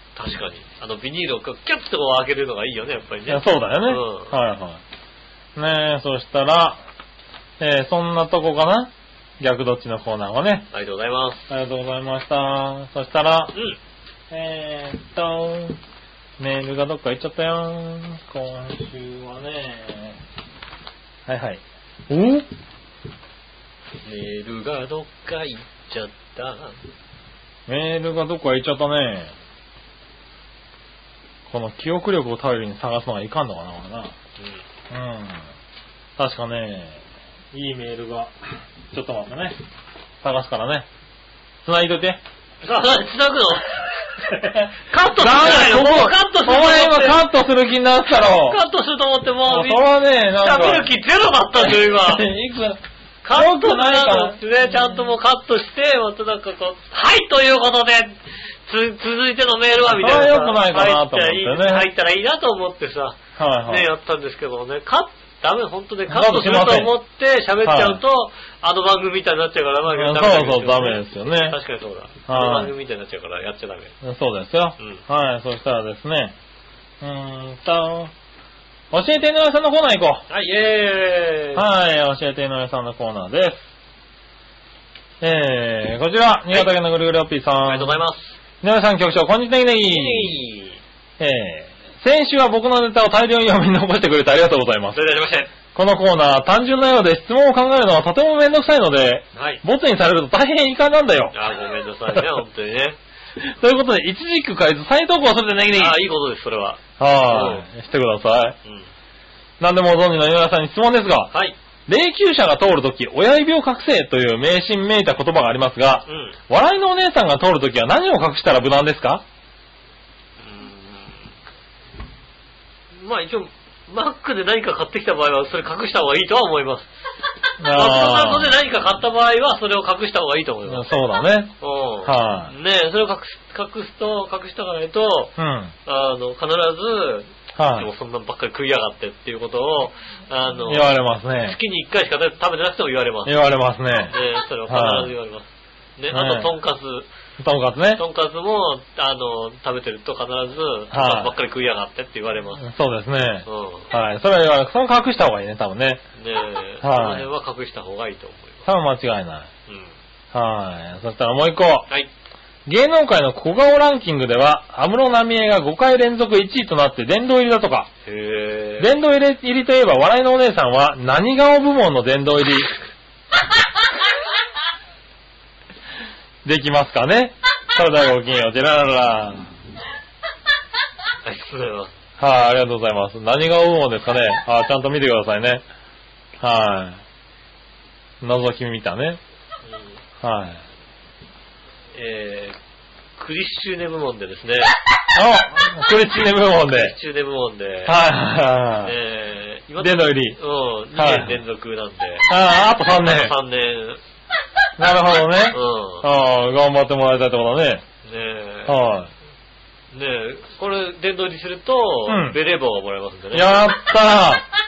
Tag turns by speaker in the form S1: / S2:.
S1: 確かに。あの、ビニールをキャッとこう開けるのがいいよね、やっぱり
S2: い。い
S1: ね
S2: や、。そうだよね。
S1: うん
S2: はいはい。ねえ、そしたら、えー、そんなとこかな。え逆どっちのコーナーもね、
S1: ありがとうございます。
S2: ありがとうございました。そしたら
S1: う、ん。
S2: えーっと、メールがどっか行っちゃったよ今週はね、はいはい。お
S1: メールがどっか行っちゃった。
S2: メールがどっか行っちゃったね。この記憶力を頼りに探すのはいかんのかな、これな。うん。確かね、いいメールが、ちょっと待ってね。探すからね。繋いどい て。
S1: さあ、繋 ぐのカットするんじゃない
S2: だ
S1: のも
S2: よこ
S1: う
S2: こ
S1: カットする
S2: お
S1: と
S2: 前
S1: 思って。
S2: はカットする気になったろ。
S1: カットすると思って、も、
S2: そうれはね、なんか。
S1: 喋る気ゼロだったんだよ、今。
S2: いくら
S1: カット
S2: よくないから
S1: ですね、ちゃんともうカットして、またなんかこう、はいということで、つ、続いてのメールはみたいな。
S2: それは良くないかなと思って
S1: 入
S2: ね
S1: っちゃい入ったらいいなと思ってさ、
S2: はいはい。
S1: ね、やったんですけどね、カッダメ、本当ね、カットすると思って喋っちゃうと、あの番組みたいになっちゃうから、ま
S2: うん
S1: あ
S2: そうそう、ダメですよね。
S1: 確かにそうだ。あ
S2: はい
S1: の番組みたいになっちゃうから、やっちゃダメ。
S2: そうですよ。
S1: う
S2: はい、そしたらですね。うーんと、教えて井上さんのコーナー行こ
S1: はい、イェー
S2: う。
S1: イ
S2: はい、教えて井上さんのコーナーです。えー、こちら、新潟県のぐるぐるおっぴーさん。
S1: ありがとうございます。
S2: 井上さん局長、こんにちは、ねぎねぎ。
S1: イェーイ
S2: えー、先週は僕のネタを大量に読み残してくれてありがとうございます
S1: そ。れではしまして。
S2: このコーナー、単純なようで質問を考えるのはとてもめんどくさいので、
S1: はい。
S2: ボツにされると大変遺憾なんだよ。
S1: あ、ごめんなさいね、本当に ね。
S2: ということで、一軸変えず再投稿するでねぎねぎ。
S1: あ、いいことです、それは。
S2: はい。してください。
S1: うん。
S2: 何でもご存知の井上さんに質問ですが、
S1: はい。
S2: 霊柩車が通るとき、親指を隠せという迷信めいた言葉がありますが
S1: う、ん。
S2: 笑いのお姉さんが通るときは何を隠したら無難で すか
S1: うーんまあ一応、マックで何か買ってきた場合は、それ隠した方がいいとは思います。マック
S2: あ
S1: で
S2: ー
S1: 何か買った場合は、それを隠した方がいいと思います。
S2: そうだね。
S1: うん。。
S2: はい
S1: ねえ、それを隠す、隠すと、隠しとかないと、
S2: うん。
S1: あの、必ず、で
S2: は
S1: もそんなんばっかり食いやがってっていうことを、あの、
S2: い。言われますね。
S1: 月に1回しか食べてなくても言われます。ね
S2: 言われますね。
S1: えそれは必ず言われます。ね、
S2: はい
S1: あと、とんかつ。
S2: とんかつね。
S1: とんかつも、あの、食べてると必ず、とんかつばっかり食いやがってって言われます。
S2: そうです
S1: う。
S2: ね
S1: ん。
S2: はい。それは言われそれ隠した方がいいね、多分ね。
S1: ねえ、
S2: い
S1: その辺は隠した方がいいと思いま
S2: 多分間違いない。
S1: す。うん。
S2: はい。そしたらもう一個。
S1: はい。
S2: 芸能界の小顔ランキングでは、安室奈美恵が5回連続1位となって殿堂入りだとか、
S1: へえ。
S2: 殿堂入り入りといえば笑いのお姉さんは何顔部門の殿 堂入り。できますかねそれではごきげんよう、ジェラララ。
S1: ありがとうございます。
S2: はい、ありがとうございます。何顔部門ですかねあちゃんと見てくださいね。はい。覗き見たね。
S1: うん、
S2: はい。
S1: えー、クリッシュネ部門でですね、
S2: あ、クリチネ部門で。
S1: ク
S2: は
S1: リッシュネ部門で、
S2: いはいはい。
S1: えー、今
S2: 殿堂入り。
S1: うん、
S2: は
S1: 2
S2: い
S1: 年連続なんで、
S2: ああ、あと3年。
S1: 3年、
S2: なるほどね。
S1: う
S2: ああ、頑張ってもらいたいってことね。
S1: ん、ねえ、
S2: は
S1: ねえ、これ、殿堂入りすると、
S2: うん
S1: ベレー帽がもらえますんで
S2: い。
S1: ね。
S2: やったーは